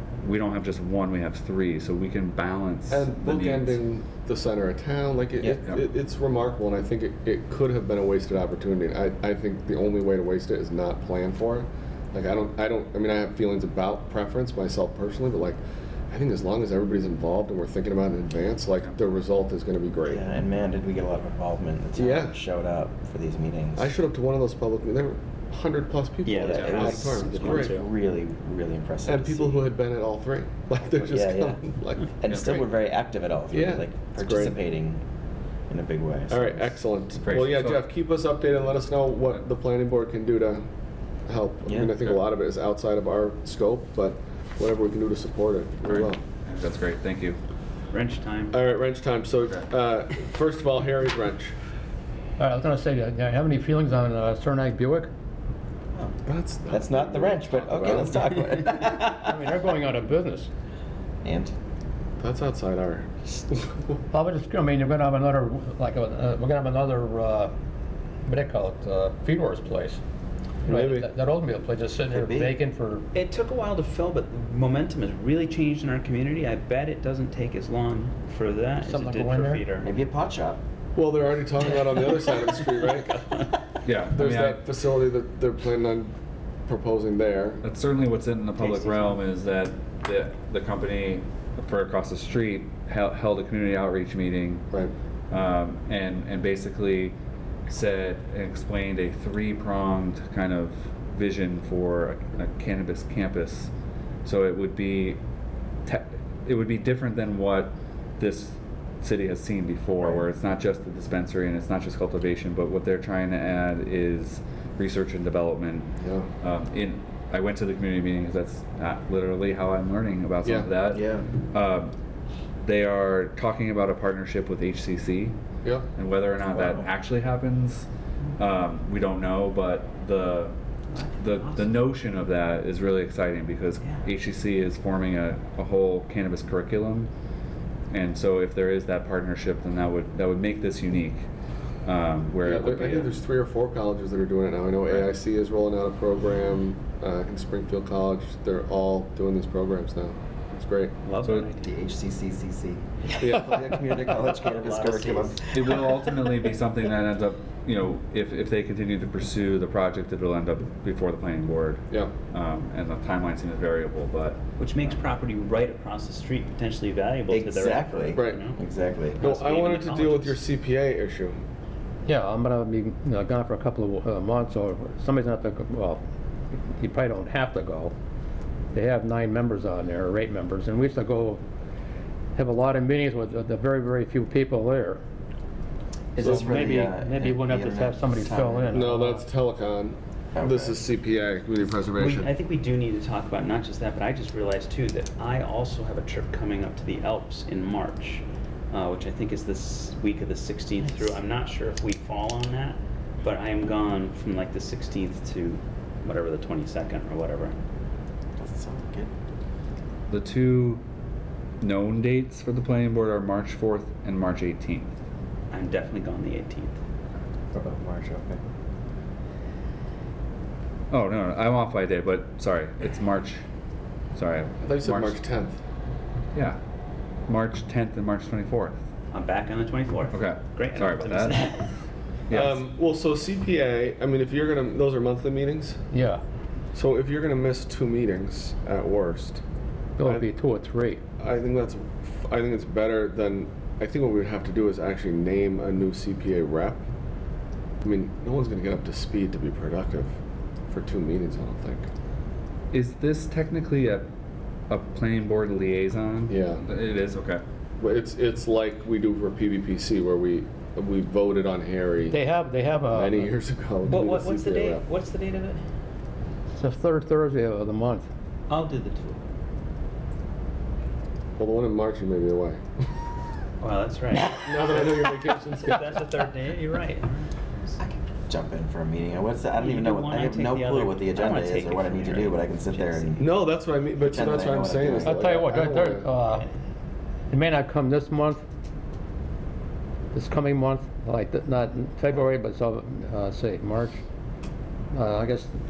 we don't have just one, we have three, so we can balance And the needs. bookending the center of town, like it, Yeah. it, it- it's remarkable, and I think it, it could have been a wasted opportunity. I, I think the only way to waste it is not plan for it. Like I don't, I don't, I mean, I have feelings about preference myself personally, but like, I think as long as everybody's involved and we're thinking about it in advance, like the result is going to be great. Yeah, and man, did we get a lot of involvement. The town Yeah. showed up for these meetings. I showed up to one of those public meetings. There were hundred plus people. yeah, at that, it one was, time. It was it was great. really, really impressive. And to people see. who had been at all three, like they're just Yeah, yeah. coming, like. and Yeah. still were very active at all, three, Yeah, like it's great. participating in a big way. so All right, it's- excellent. Great. Well, yeah, So- Jeff, keep us updated and let us know what the planning board can do to help. I mean, Yeah. I think a lot of it is outside of our scope, but whatever we can do to support it, we will. That's great, thank you. Wrench time. All right, wrench time. So, Okay. uh, first of all, Harry's wrench. All right, I was gonna say, do you have any feelings on uh, Cernak Buick? That's, Oh, That's not the wrench, but okay, let's talk about I mean, they're it. going out of business. and That's outside our. Well, we're just, I mean, you're gonna have another, like, uh, we're gonna have another, uh, what do you call it, uh, Fedor's place. You know, Maybe. That that oatmeal place is sitting there Could be. vacant for, It took a while to fill, but momentum has really changed in our community. I bet it doesn't take as long for that Something as like it did a window? for Peter. maybe a pot shop. Well, they're already talking about on the other side of the street, Oh right? Yeah, I There's mean, I- that facility that they're planning on proposing there. that's certainly what's in the public Tasty. realm is that the, the company for across the street held, held a community outreach meeting Right. um, and and basically said and explained a three-pronged kind of vision for a, a cannabis campus. So it would be te- it would be different than what this city has seen before, where it's not just the dispensary and it's not just cultivation, but what they're trying to add is research and development. Yeah. Um, in I went to the community meeting 'cause that's not literally how I'm learning about some of Yeah. that. Um, they are talking about a partnership with HCC, Yeah. and whether or not Wow. that actually happens, um, we don't know. But the the, the notion of that is really exciting because Yeah. HCC is forming a, a whole cannabis curriculum, and so if there is that partnership, then that would that would make this unique. Um, where Yeah, it would there, I be think a- there's three or four colleges that are doing it now. I know AIC is rolling out a program. Uh, I think Springfield College, they're all doing these programs now. It's great. Love So that it- idea. DHCCCC. Yeah. Yeah, Community College Cannabis Lot of Curriculum. it will ultimately be something that ends up, you know, if, if they continue to pursue the project, it'll end up before the planning board. Yeah. Um, and the timeline seems variable, but Which makes property right across the street potentially valuable to their Exactly. effort. Right. You know? Exactly. No, Possibly I even wanted the to deal with your colleges. CPA issue. yeah, I'm gonna be you know, gone for a couple of uh, months, or somebody's not, gonna go- well, you probably don't have to go. They have nine members on there, or eight members, and we used to go, have a lot of meetings with the- the very, very few people there. Is So this for maybe- the, uh, maybe we'll have to internet have somebody fill time? in. No, that's telecon. This Okay. is CPA, community We, preservation. I think we do need to talk about not just that, but I just realized too that I also have a trip coming up to the Alps in March, uh, which I think is this week of the 16th through. I'm not sure if we fall on that, but I am gone from like the 16th to whatever the 22nd or whatever. Doesn't sound good. the two known dates for the planning board are March 4th and March 18th. I'm definitely gone the 18th. What about March, okay. Oh, no, no, I'm off by a day, but sorry, it's March, sorry. I thought you said March 10th. Yeah, March 10th and March 24th. I'm back on the 24th. Okay, Great. sorry about I missed that. Yes. Um, well, so CPA, I mean, if you're going to, those are monthly meetings. Yeah, So if you're going to miss two meetings at worst, it'll be two or three. I think that's, I think it's better than, I think what we would have to do is actually name a new CPA rep. I mean, no one's going to get up to speed to be productive for two meetings, I don't think. Is this technically a, a planning board liaison? Yeah. It is, okay. But it's, it's like we do for PBPC where we, we voted on Harry They have, they have uh, a. many years ago. to What, be what, what's the CPA date? rep. What's the date of it? It's the third Thursday of the month. I'll do the two. Well, the one in March you may be away. Well, that's right. now that I know your vacation If that's the third day, you're right. I can jump in for a meeting. What's the, I don't You even do know. What, one, I I have take no the clue other. what the I wanna agenda is take or it what I from need to here. do, but I can sit there and. No, that's what I mean. But Pretend that's what that I I'm know what saying. I'm is I'll like, tell you I- what, I don't right there, wanna- uh, it may not come this month, this coming month, like, th- not in February, but so, uh, say, March. Uh, I guess